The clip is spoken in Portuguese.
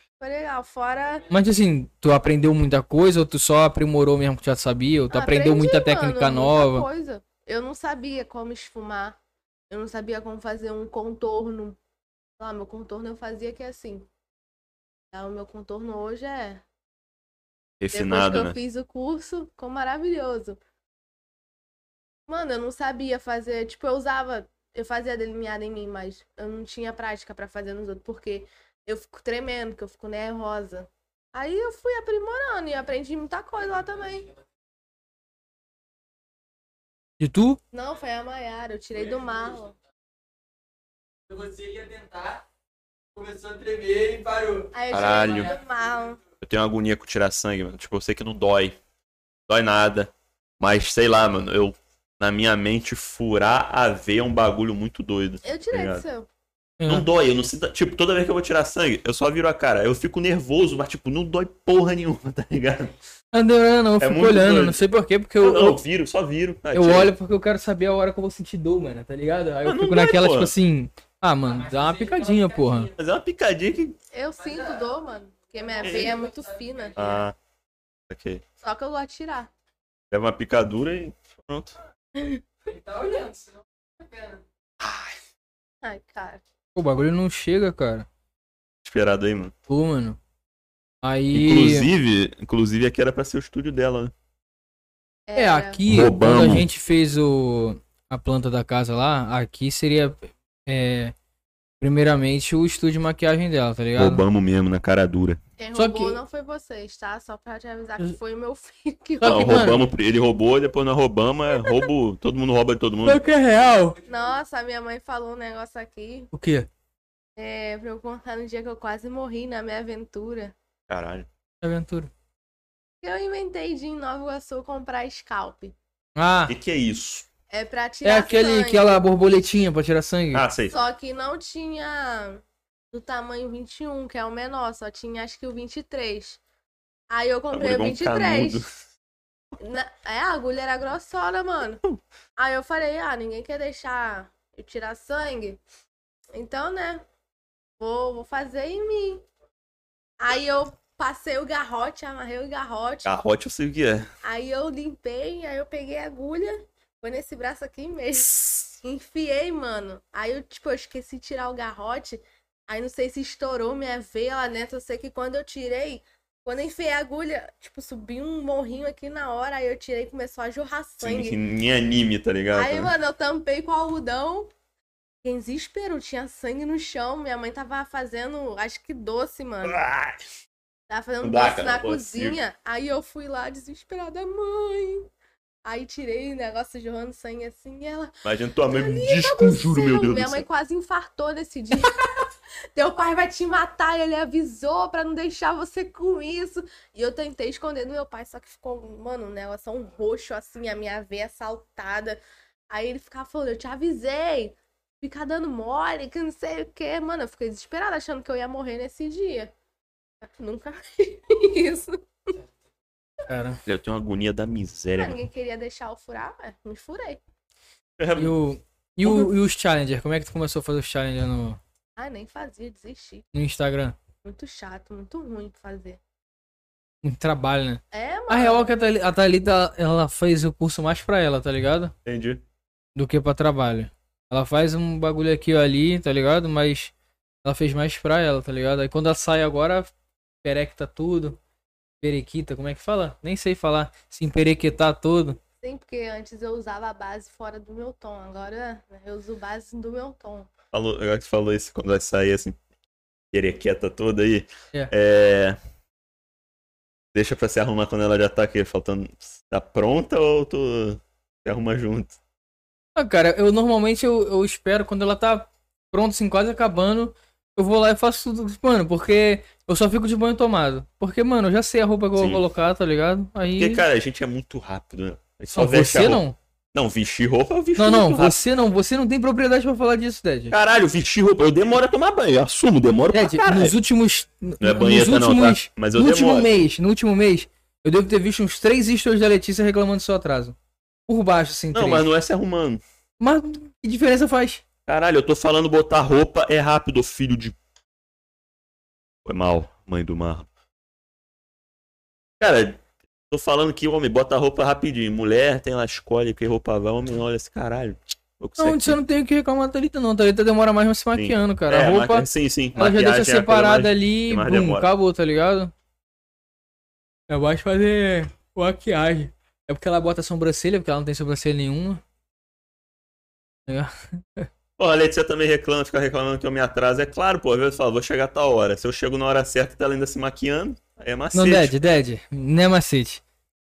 Foi legal. Fora. Mas assim, tu aprendeu muita coisa ou tu só aprimorou mesmo que tu já sabia? Ou tu Ah, aprendeu aprendi, muita mano, técnica muita nova? coisa. Eu não sabia como esfumar. Eu não sabia como fazer um contorno. Sei lá, meu contorno eu fazia que é assim. Tá, o meu contorno hoje é. Depois que Refinado, eu né? fiz o curso, ficou maravilhoso. Mano, eu não sabia fazer. Tipo, eu usava. Eu fazia delineado em mim, mas eu não tinha prática pra fazer nos outros, porque eu fico tremendo, que eu fico nervosa. Aí eu fui aprimorando e aprendi muita coisa lá também. E tu? Não, foi a Maiara, eu tirei do Marlon. Você ia tentar, começou a tremer e parou. Aí eu Caralho. tirei do Marlon. Eu tenho uma agonia com tirar sangue, mano. Tipo, eu sei que não dói. Dói nada. Mas sei lá, mano, eu. Na minha mente, furar a veia é um bagulho muito doido. Eu tirei do Obrigado. seu. Ah. Não dói, eu não sinto. Tipo, toda vez que eu vou tirar sangue, eu só viro a cara. Eu fico nervoso, mas, tipo, não dói porra nenhuma, tá ligado? Ah, não, não, não, eu fico É muito olhando, doido. não sei porquê, porque Eu, eu, não, eu viro, só viro. Ah, eu tira. olho porque eu quero saber a hora que eu vou sentir dor, mano, tá ligado? Aí eu Mas não fico dói, naquela, porra. tipo assim, ah, mano, dá uma picadinha, porra. Mas é uma picadinha que. Eu sinto dor, mano. Porque minha veia é muito fina. Ah. Ok. Só que eu gosto de tirar. Leva uma picadura e pronto. Ele tá olhando, senão não tá vale a pena. Ai, cara. Pô, o bagulho não chega, cara. Esperado aí, mano. Pô, mano. Aí. Inclusive, inclusive aqui era pra ser o estúdio dela, né? É, Era- aqui, Roubamos. quando a gente fez o, a planta da casa lá, aqui seria, é, primeiramente, o estúdio de maquiagem dela, tá ligado? Roubamos mesmo, na cara dura. Quem Só roubou que- não foi vocês, tá? Só pra te avisar que foi o meu filho que Só Não, que, roubou. mano- roubamos, pra- ele roubou, depois nós roubamos, é roubo, todo mundo rouba de todo mundo. que é real. Nossa, minha mãe falou um negócio aqui. O quê? É, pra eu contar no dia que eu quase morri na minha aventura. Caralho. Aventura. Eu inventei de ir em Nova Iguaçu comprar scalp. Ah, O que, que é isso? É pra tirar é aquele, sangue. aquela borboletinha pra tirar sangue. Ah, sei. Só que não tinha do tamanho 21, que é o menor. Só tinha acho que o 23. Aí eu comprei Agulha o igual um 23. canudo. Na- É, a agulha era grossona, mano. Aí eu falei, ah, ninguém quer deixar eu tirar sangue. Então, né? Vou, vou fazer em mim. Aí eu passei o garrote, amarrei o garrote. Garrote eu sei o que é. Aí eu limpei, aí eu peguei a agulha. Foi nesse braço aqui mesmo. Enfiei, mano. Aí eu, tipo, eu esqueci de tirar o garrote. Aí não sei se estourou minha veia lá dentro. Eu sei que quando eu tirei, quando eu enfiei a agulha, tipo, subiu um morrinho aqui na hora. Aí eu tirei e começou a jorrar Sim, sangue. que nem anime, tá ligado? Aí, mano, eu tampei com algodão. Quem desespero, tinha sangue no chão. Minha mãe tava fazendo, acho que doce, mano. Ah, Tava fazendo Não dá, doce cara, na não é consigo. cozinha. Aí eu fui lá, desesperada, mãe. Aí tirei o negócio jorrando sangue assim e ela. Imagina tua mãe, "Meu desculpa, Deus do juro, céu, meu Deus tá Minha do mãe céu. quase infartou nesse dia. Teu pai vai te matar, ele avisou pra não deixar você com isso. E eu tentei esconder do meu pai, só que ficou, mano, um negócio um roxo assim, a minha veia saltada. Aí ele ficava falando, eu te avisei. Ficar dando mole, que não sei o que. Mano, eu fiquei desesperada achando que eu ia morrer nesse dia. Nunca vi isso. Cara. Eu tenho uma agonia da miséria, Ah, mano. ninguém queria deixar eu furar, mas me furei. é E, o, e, o- e os challengers? Como é que tu começou a fazer os challengers no, Ah, nem fazia, desisti. no Instagram? Muito chato, muito ruim de fazer. Muito trabalho, né? É, mano. A real é que a Thali- a Thalita, ela fez o curso mais pra ela, tá ligado? Entendi. do que pra trabalho. Ela faz um bagulho aqui ou ali, tá ligado? Mas ela fez mais pra ela, tá ligado? Aí quando ela sai agora, perecta tudo. Perequita, como é que fala? Nem sei falar. Se emperequetar todo. Sim, porque antes eu usava a base fora do meu tom. Agora eu uso base do meu tom. Falou, agora que tu falou isso, quando vai sair assim, perequeta toda aí. É. É. Deixa pra se arrumar quando ela já tá aqui, faltando. Tá pronta ou tu se arruma junto? Ah, cara, eu normalmente eu, eu espero quando ela tá pronta, assim, quase acabando. Eu vou lá e faço tudo, mano, porque eu só fico de banho tomado. Porque, mano, eu já sei a roupa que eu Sim. vou colocar, tá ligado? Aí. Porque, cara, a gente é muito rápido, né? A gente só não, veste a você roupa. não. Não, vestir roupa eu visto Não, muito não, rápido. você não. Você não tem propriedade pra falar disso, Ted. Caralho, vestir roupa. Eu demoro a tomar banho. Eu assumo, demoro pra Ted, caralho. nos últimos. Não é nos banheta não, tá? últimos- Mas eu No último demoro. mês, no último mês, eu devo ter visto uns três stories da Letícia reclamando do seu atraso. Por baixo, assim, Não, três. mas não é se arrumando. Mas que diferença faz? Caralho, eu tô falando botar roupa é rápido, filho de. Foi mal. Mãe do Marlon. Cara, tô falando que homem bota a roupa rapidinho. Mulher tem lá, escolhe que roupa vai. Homem olha esse caralho. Vou com isso Não, aqui. você não tem o que reclamar da Thalita, não. A Thalita demora mais mas se maquiando, cara. É, a roupa, maqui- Sim, sim. ela já Maquiagem deixa é a coisa separada mais- ali e que mais bum, demora. acabou, tá ligado? Eu gosto de É fazer maquiagem. É porque ela bota sobrancelha, porque ela não tem sobrancelha nenhuma. Pô, a Letícia também reclama, fica reclamando que eu me atraso. É claro, pô, às vezes eu falo, vou chegar a tal hora. Se eu chego na hora certa e tá ela ainda se maquiando, aí é Não, macete. Ded, Ded, não é macete.